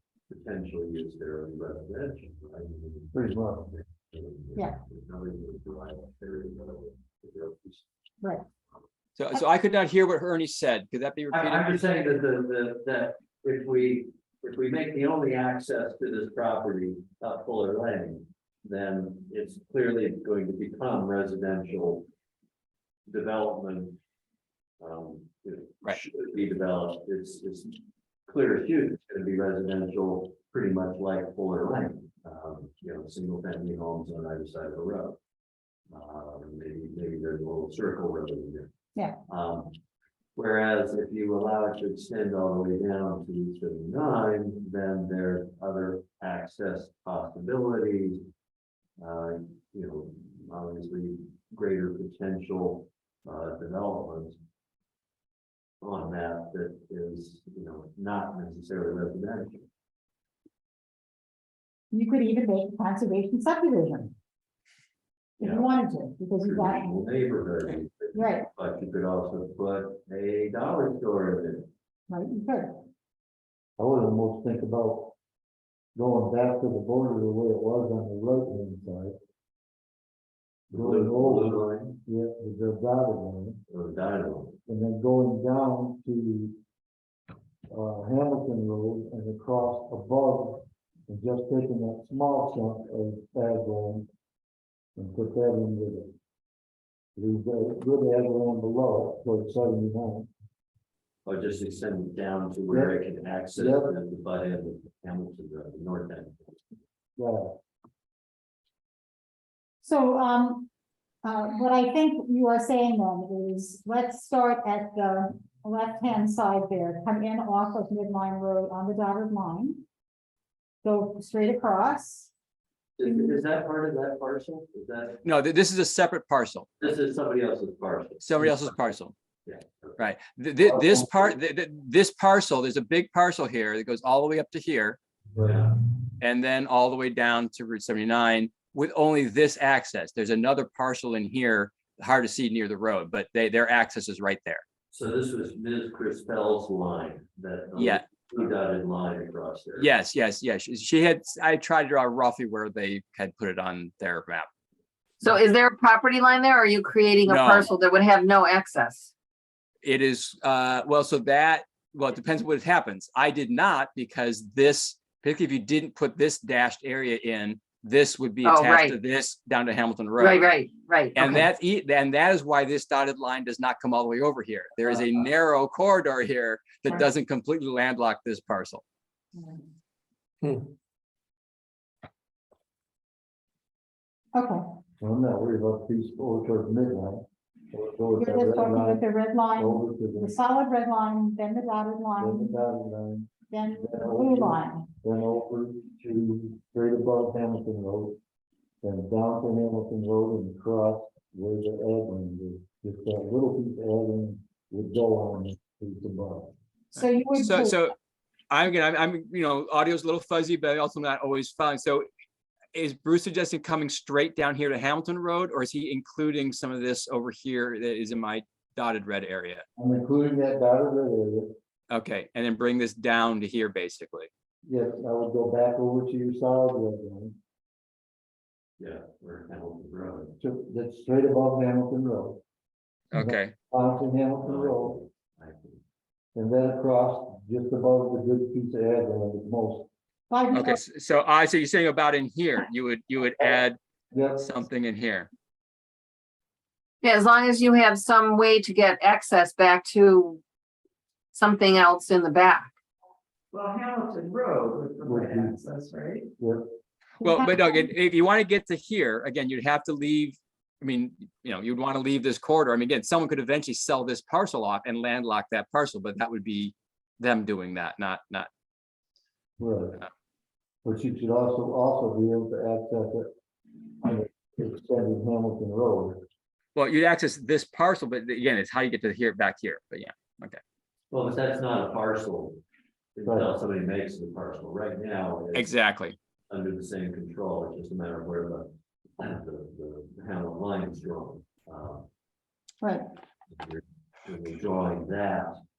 potential use there is residential, right? Pretty well. Yeah. Right. So, so I could not hear what Ernie said. Could that be I'm, repeated? I'm just saying that the, the, that if we, if we make the only access to this property up Fuller Lane, then it's clearly going to become residential development. Um, you know, Right. should be developed, it's, it's clear as huge, it's gonna be residential, pretty much like Fuller Lane. Um, you know, single family homes on either side of the road. Uh, maybe, maybe there's a little circle road in there. Yeah. Um, Whereas if you allow it to extend all the way down to seventy-nine, then there's other access possibilities. Uh, you know, obviously greater potential, uh, development. On that that is, you know, not necessarily residential. You could even make a conservation subdivision. If Yeah. you wanted to, because you got, traditional Neighborhood, right, but you could also put a dollar store in it. right, you could. I would almost think about going back to the border the way it was on the right hand side, the Going blue- over. blue line yeah, the Delgado one, Or the dynamo. and then going down to uh, Hamilton Road and across above, and just taking that small chunk of ag land and put that in with it. Leave the good ag land below, so it's seventy-nine, Or just extend it down to where it can access Yep. the the butt end of Hamilton Road, the north end. yeah. So, um, uh, what I think you are saying then is, let's start at the left-hand side there, come in off of Midline Road on the dotted line. Go straight across, Is, is that part of that parcel? Is that, No, th- this is a separate parcel, this is somebody else's parcel? somebody else's parcel. Yeah. Right. Th- th- this part, th- th- this parcel, there's a big parcel here that goes all the way up to here Yeah, and then all the way down to Route seventy-nine with only this access. There's another parcel in here, hard to see near the road, but they, their access is right there. so this was Ms. Crispell's line that. the Yeah. Blue dotted line across there. Yes, yes, yes. She- She had, I tried to draw roughly where they had put it on their map. So is there a property line there? or Are you creating a No. parcel that would have no access? It is, uh, well, so that, well, it depends what happens. I did not because this, particularly if you didn't put this dashed area in, this would be Oh, attached right. to this down to Hamilton Road. Right, right, right. And okay. that's, e- and that is why this dotted line does not come all the way over here. There is a Uh-huh. narrow corridor here that Right. doesn't completely landlock this parcel. okay. I'm not worried about these four towards midnight. or You're towards that just red working line with the red line, Over to the the, solid red line, then the dotted then the line, dotted line, then the blue line. then over to straight above Hamilton Road. Then down to Hamilton Road and across where the ag land is, just that little piece of ag land would go on this piece above. So you would. So, put- so I'm gonna, I'm- I'm, you know, audio's a little fuzzy, but I also not always following. So is Bruce suggesting coming straight down here to Hamilton Road or is he including some of this over here that is in my dotted red area? I'm including that dotted red area, Okay, and then bring this down to here, basically. yes, I would go back over to your solid red line, Yeah, where Hamilton Road. to, that's straight above Hamilton Road. Okay, Onto Hamilton Road, I think. And then across, just above the good piece of ag land at most. Why do you- okay, s- so I, so you're saying about in here, you would, you would add Yes, something in here. Yeah, as long as you have some way to get access back to something else in the back. Well, Hamilton Road would Would provide be- access, right? Well, but no, Yeah. again, if you want to get to here, again, you'd have to leave, I mean, you know, you'd want to leave this corridor. I mean, again, someone could eventually sell this parcel off and landlock that parcel, but that would be them doing that, not, not, right. But you should also, also be able to access it on the extended Hamilton Road. well, you'd access this parcel, but again, it's how you get to here, back here, but yeah. Well, but that's not a parcel. Until Right. somebody makes it a parcel. Right now, it's Exactly, under the same control. It's just a matter of where the, the, the Hamilton line is drawn. Um, Right. We're drawing that